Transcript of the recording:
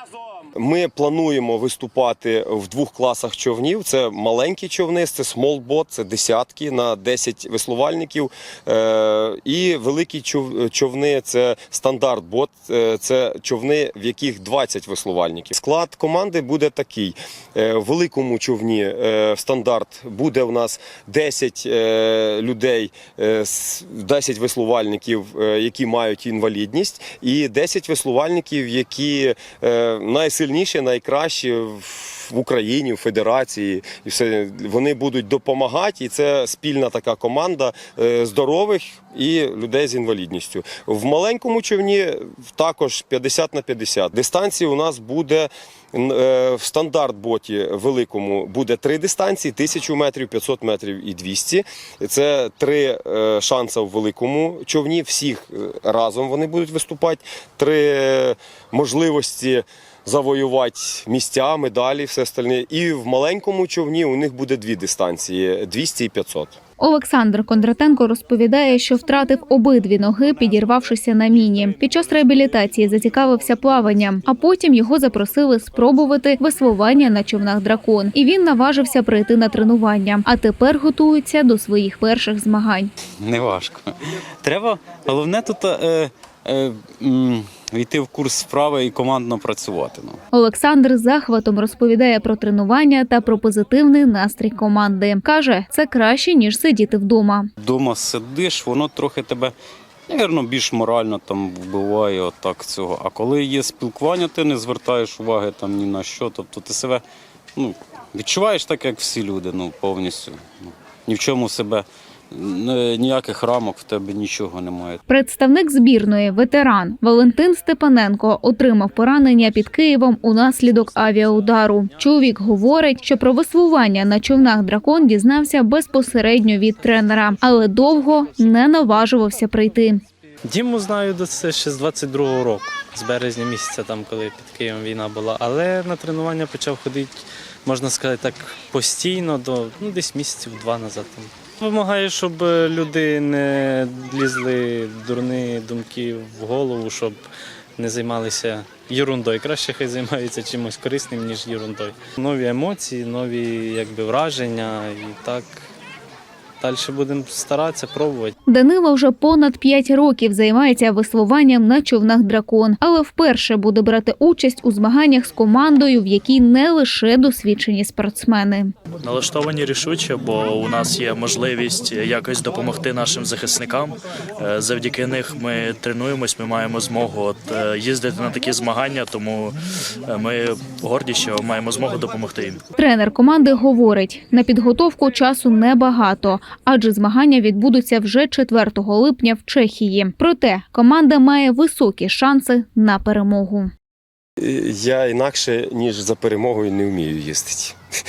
Ми плануємо виступати в двох класах човнів. Це маленькі човни, це смолбот, це десятки на 10 веслувальників. Е, І великі човни це стандарт-бот, е, це човни, в яких 20 веслувальників. Склад команди буде такий: Е, в великому човні стандарт буде у нас 10 е, людей, е, 10 веслувальників, які мають інвалідність, і 10 веслувальників, які е, найсильніші, найкращі в Україні, в федерації, і все вони будуть допомагати. І це спільна така команда е, здорових і людей з інвалідністю. В маленькому човні також 50 на 50. Дистанції у нас буде е, в стандарт боті великому буде три дистанції: 1000 метрів, 500 метрів і 200. Це три е, шанси в великому човні. Всіх разом вони будуть виступати. Три можливості завоювати місця, медалі, все остальне. І в маленькому човні у них буде дві дистанції 200 і 500. Олександр Кондратенко розповідає, що втратив обидві ноги, підірвавшися на міні. Під час реабілітації зацікавився плаванням, а потім його запросили спробувати веслування на човнах дракон. І він наважився прийти на тренування. А тепер готується до своїх перших змагань. Не важко. Треба, головне тут е, е, м, йти в курс справи і командно працювати. Ну. Олександр з захватом розповідає про тренування та про позитивний настрій команди. каже, це краще ніж сидіти вдома. Дома сидиш, воно трохи тебе. Навірно, більш морально там вбиває отак цього. А коли є спілкування, ти не звертаєш уваги там ні на що. Тобто ти себе ну, відчуваєш так, як всі люди, ну, повністю. Ну, ні в чому себе, ніяких рамок в тебе нічого немає. Представник збірної ветеран Валентин Степаненко отримав поранення під Києвом унаслідок авіаудару. Чоловік говорить, що про веслування на човнах дракон дізнався безпосередньо від тренера, але довго не наважувався прийти. Діму знаю до це ще з 22-го року, з березня місяця, там, коли під Києвом війна була. Але на тренування почав ходити, можна сказати, так постійно, до ну, десь місяців два назад. Там. Вимагаю, щоб е, люди не лізли дурні думки в голову, щоб не займалися ерундою. Краще хай займаються чимось корисним, ніж ерундою. Нові емоції, нові якби, враження і так. Далі будемо старатися, пробувати. Данило вже понад 5 років займається веслуванням на човнах дракон, але вперше буде брати участь у змаганнях з командою, в якій не лише досвідчені спортсмени. Налаштовані рішуче, бо у нас є можливість якось допомогти нашим захисникам. Е, Завдяки них ми тренуємось, ми маємо змогу от, е, їздити на такі змагання, тому е, ми горді, що маємо змогу допомогти їм. Тренер команди говорить, на підготовку часу небагато, адже змагання відбудуться вже 4 липня в Чехії. Проте команда має високі шанси на перемогу. Я інакше ніж за перемогою не вмію їздити.